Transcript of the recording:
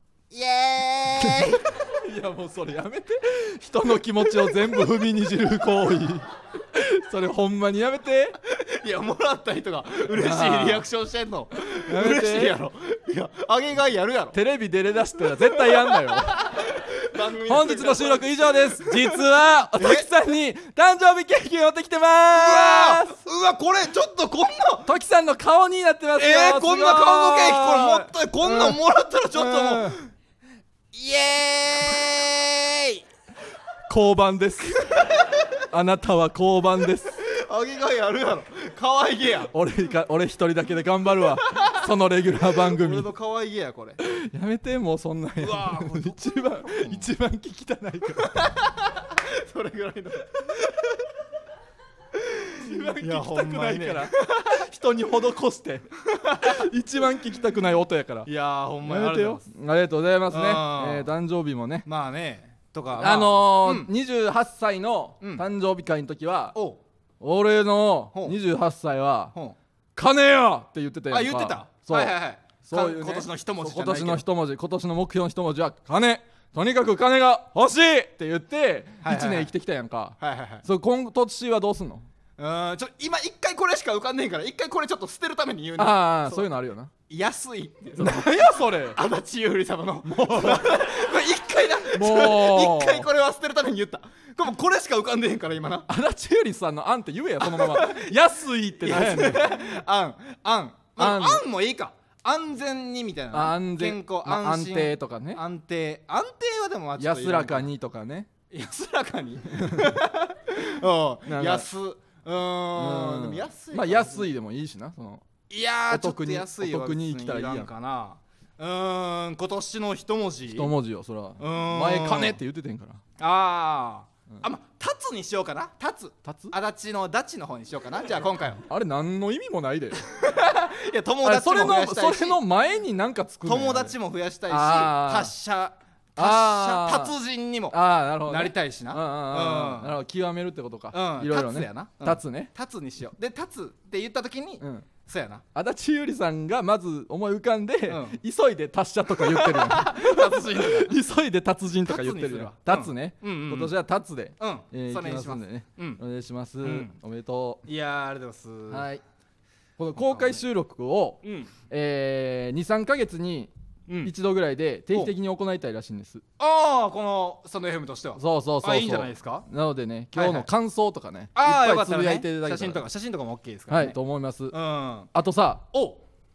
イエーイいやもうそれやめて人の気持ちを全部踏みにじる行為それほんまにやめていやもらった人が嬉しいリアクションしてんのやめて嬉しいやろいやあげがいやるやろテレビ出れだしたら絶対やん なよ番組本日の収録以上です実は時さんに誕生日ケーキ持ってきてまあーすーうわこれちょっとこんな時さんの顔になってますよえー、こんな顔のケーキこれもっすたいこんなんもらったらちょっごいともう、うんイエーイ交番ですあなたは交番ですあげがいあるやろ可愛げや俺が俺一人だけで頑張るわそのレギュラー番組俺の可愛げやこれやめてもうそんなんやうわーこれどこ一番一番聞きたないからそれぐらいの一番 いや聞きほたんくまないにねから人に施して一番聞きたくない音やからいやーほんまにやめてよありがとうございますありがとうございますねえあーー誕生日もねまあねとかまあのー28歳のうん誕生日会の時はおう俺のほう28歳はほ「金よ!」って言ってたうやんあか言ってたそうはいはいはいそういうねか今年の一文字じそうゃないけ今年どの一文字今年の目標の一文字は金とにかく金が欲しいって言ってはいはいはい1年生きてきたやんか、はいはいはそう今年はどうすんのいうーんちょ今一回これしか浮かんねえから一回これちょっと捨てるために言うねああそういうのあるよな安いってその何やそれ 足立ゆり様のもうこれ 一回なもう一回これは捨てるために言ったこれもうこれしか浮かんでへんから今な足立ゆりさんの案って言えやその まま安いって何やねんあんあんまああんあんもいいか安全にみたいな安全健康まあ安心安定とかね安定安定はでもまあちょっとい安ろいろらかにとかね安らか におうなんか安うーんでも安いまあ安いいでもいいしなそのいやーお得にちょっと安いはお得に生きたらいいやん別にらんかなうーん今年の一文字一文字よそれーはん前金って言っててんからあー、あま立つにしようかな立つ立つ足立のダチの方にしようか なじゃあ今回はあれ何の意味もないでいや友あれ達そもれ増のやしたそいしれの前に何か作る友達も増やしたいしあー達者達あー者達人にもああなるほどねなりたいしうんうんうんうんななるほど極めるってことかうんいろいろね立つやなうん立つね立つにしようで立つって言った時にうんそうやな足立ゆりさんがまず思い浮かんでん急いで達者とか言っ てるやん達人急いで達人とか言ってるやん達にす達るわねうんうんうん今年は達でうんえーいそきれにましすまんすでねうおん願いしますんおめでといやーありがとうございますうははいこの公開収録をいうんえー23ヶ月にうん一度ぐらいで定期的に行いたいらしいんです、ああこのスタンド FM としてはそうそうそうそうあいいんじゃないですかなのでね今は日いはのい感想とかね、ああいよっぱかったいつぶらやねいていただけたら写真とか写真とかも OK ですかはらいねと思いますうんあとさお